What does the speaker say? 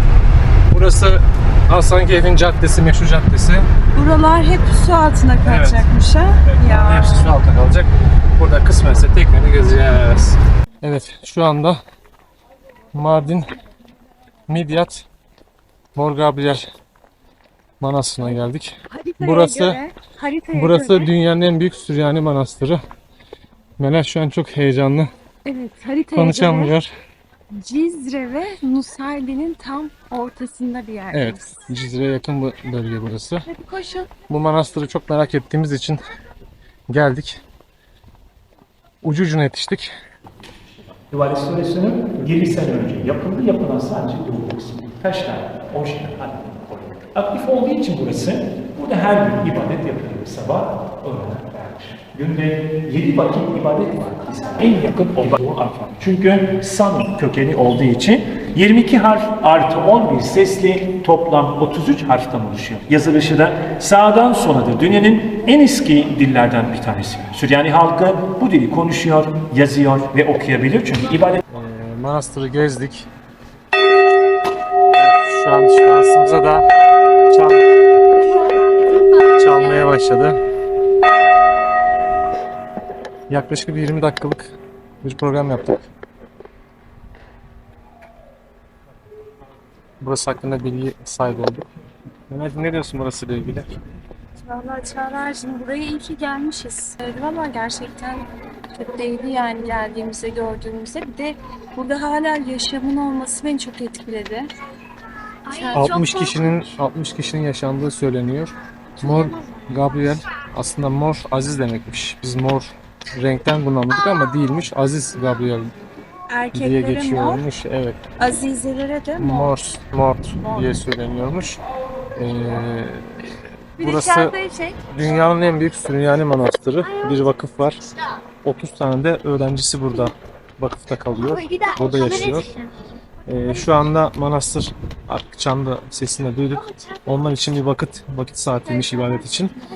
Burası Hasankeyf'in caddesi, meşhur caddesi. buralar hep su altına kalacakmış ha. Ya. Hepsi su altında kalacak. Burada kısmetse tekneni gezeceğiz. Evet şu anda Mardin Midyat Mor Gabriel Manastırı'na geldik. Haritaya Burası- göre, haritaya Burası göre, dünyanın en büyük Süryani Manastırı. Melek şu an çok heyecanlı. evet, haritaya göre Konuşamıyor. Cizre ve Nusaybin'in tam ortasında bir yerdeyiz. Evet. Cizre'ye yakın bu bölge burası. Hadi koşun. Bu manastırı çok merak ettiğimiz için geldik. Ucu ucuna yetiştik. Divalet Suresi'nin 7 sene önce yapıldı. Yapılan sadece doğu kısmı. Taşlar, orijinal halinde koruyor. Aktif olduğu için burası, burada her gün ibadet yapılıyor. Sabah, öğlen. Günde 7 vakit ibadet var. En yakın olduğu alfabe. Çünkü Sam kökeni olduğu için 22 harf artı 11 sesli toplam 33 harften oluşuyor. Yazılışı da sağdan soladır. Dünyanın en eski dillerden bir tanesi. Süryani halkı bu dili konuşuyor, yazıyor ve okuyabilir. Çünkü ibadet Ee, manastırı gezdik. Evet, şu an şansımıza da çal, çalmaya başladı. Yaklaşık bir 20 dakikalık bir program yaptık. Burası hakkında bilgi sahibi olduk. Mehmet ne diyorsun burası ile ilgili? Valla Çağlar'cığım buraya iyi ki gelmişiz. Valla gerçekten çok değdi yani geldiğimizde gördüğümüzde. Bir de burada hala yaşamın olması beni çok etkiledi. Yani 60 çok kişinin 60 kişinin yaşandığı söyleniyor. Mor Gabriel aslında mor aziz demekmiş. Biz mor renkten bunu anladık ama değilmiş. Aziz Gabriel diye Erkeklere mor, geçiyormuş. Evet. azizelere de mor. Mor, mort Mor. diye söyleniyormuş. Ee, Bir burası de çek. dünyanın en büyük Süryani Manastırı. Bir vakıf var. 30 tane de öğrencisi burada vakıfta kalıyor. Burada yaşıyor. Ee, şu anda manastır artık çanda sesini duyduk. Onlar için bir vakit vakit saatiymiş ibadet için.